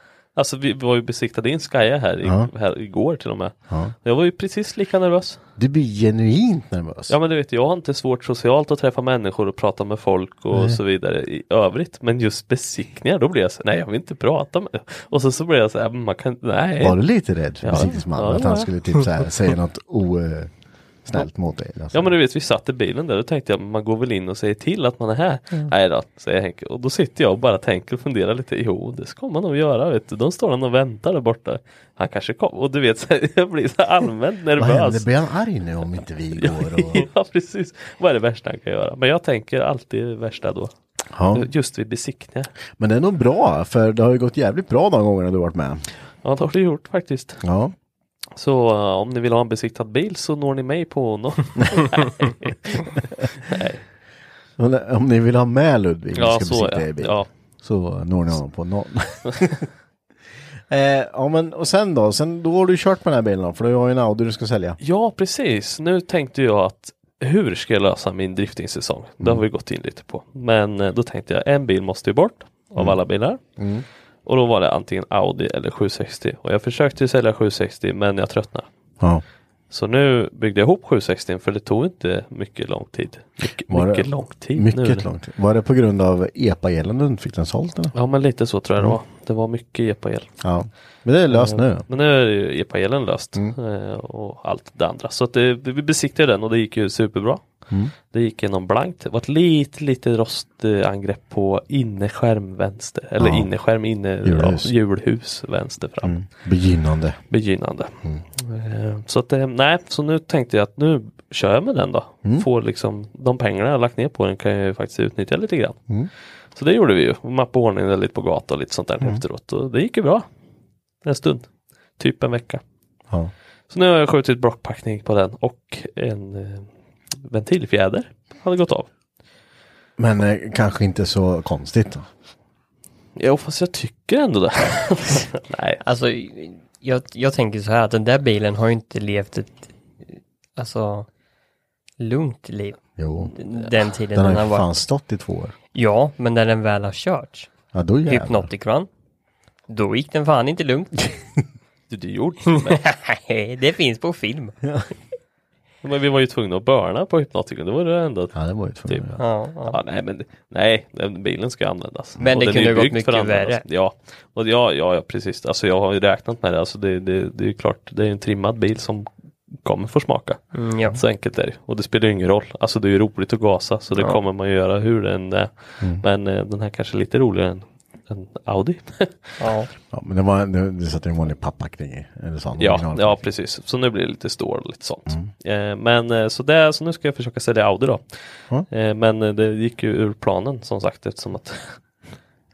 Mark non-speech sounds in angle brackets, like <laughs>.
Alltså vi var ju besiktade i en Skya här, i, Ja. här igår till och med Ja. Jag var ju precis lika nervös Du blir genuint nervös. Ja men du vet, jag har inte svårt socialt att träffa människor och prata med folk och så vidare i övrigt. Men just besiktningar, då blir jag så nej jag vill inte prata med Och så, så blir jag så här, "Men man kan, nej. Var du lite rädd för Ja. besiktningsmannen? Ja, att han ja. skulle typ så här, <laughs> säga något osnällt mot dig? alltså? eller så? Ja men du vet, vi satt i bilen där och tänkte jag, man går väl in och säger till att man är här. Nej då, säger Henke. Och då sitter jag och bara tänker och funderar lite, jo det ska man nog göra vet du. De står han och väntar där borta. Han kanske kom. Och du vet, <laughs> så här, jag blir så här allmänt Vad händer? nervös. Blir han arg nu om inte vi går? <laughs> Och... Ja precis, vad är det värsta han kan göra? Men jag tänker alltid det värsta då. Ja. Just vid besiktningar. Men det är nog bra, för det har ju gått jävligt bra de gångerna du har varit med. Ja det har det gjort faktiskt. Ja. Så eh, om ni vill ha en besiktad bil så når ni mig <laughs> på no Men eh, Om ni vill ha med Ludvig när ni Ja, ska så besikta ja. er bil, ja. så når ni honom på noll. <laughs> eh, ja, men och sen då? Sen då har du kört med den här bilen då, för du har ju en Audi du ska sälja. ja, precis. Nu tänkte jag att hur ska jag lösa min driftingsäsong? Det Mm. har vi gått in lite på. Men eh, då tänkte jag en bil måste ju bort av Mm. alla bilar. Och då var det antingen Audi eller 760. Och jag försökte ju sälja 760 men jag tröttnade. Ja. Så nu byggde jag ihop 760 för det tog inte mycket lång tid. Mycket, Var det- mycket lång tid. nu. Mycket långt. Var det på grund av epa-elen du inte fick den såld eller? Ja men lite så tror Mm. jag det var. Det var mycket E epa-el. Ja. Men det är löst nu. Men nu är ju epa-elen löst Mm. eh, och allt det andra. Så att det, vi besiktade den och det gick ju superbra. Mm. Det gick igenom blankt. Det var ett lite, lite rostangrepp på inneskärm vänster. Eller Ja. inneskärm, inne, Hjulhus. julhus. Ja, julhus vänster fram. Mm. Begynnande. Begynnande. Eh, Så att eh, nej, så nu tänkte jag att nu kör jag med den då. Får liksom de pengarna jag har lagt ner på den kan jag ju faktiskt utnyttja lite grann. Så det gjorde vi ju. Mappade ordning den lite på gatan och lite sånt där efteråt. Och det gick ju bra. En stund. Typ en vecka. Ja. Så nu har jag skjutit blockpackning på den och en eh, ventilfjäder hade gått av. Men eh, kanske inte så konstigt. Då. Jo, fast jag tycker ändå det. <laughs> nej, Alltså, jag, jag tänker så här att den där bilen har ju inte levt ett, alltså, lugnt liv. Jo. Den tiden Den har den, ju har för fan varit. stått i två år. Ja, men när den väl har kört. Ja då jävlar. Hypnotic Run. Då gick den fan <laughs> inte lugnt. det, det gjorde <laughs> Nej, det finns på film. Men vi var ju tvungna att börna på hypnotikon. Det var det enda. Ja det var ju tvungen. Typ. Typ. Ja, ja. Ja, nej, men det- nej, den bilen ska användas. Men Och det den är ju kunde ha gått byggd mycket för att användas. värre. Ja, och ja, ja, ja, precis. Alltså jag har ju räknat med det. Alltså det, det, det är ju klart, det är ju en trimmad bil som kommer få smaka. Mm, ja. Så enkelt är det. Och det spelar ju ingen roll. Alltså det är ju roligt att gasa så det Ja. Mm. kommer man ju göra hur den är. Men eh, den här kanske är lite roligare än, än Audi. ja. Ja, men det var, det, det satt ju en vanlig papppackning i. Eller så, en ja, original- Mm. ja, precis. Så nu blir det lite stål och lite sånt. Eh, men eh, så, det, så nu ska jag försöka sälja Audi då. Ja. Eh, men eh, det gick ju ur planen som sagt eftersom att <laughs>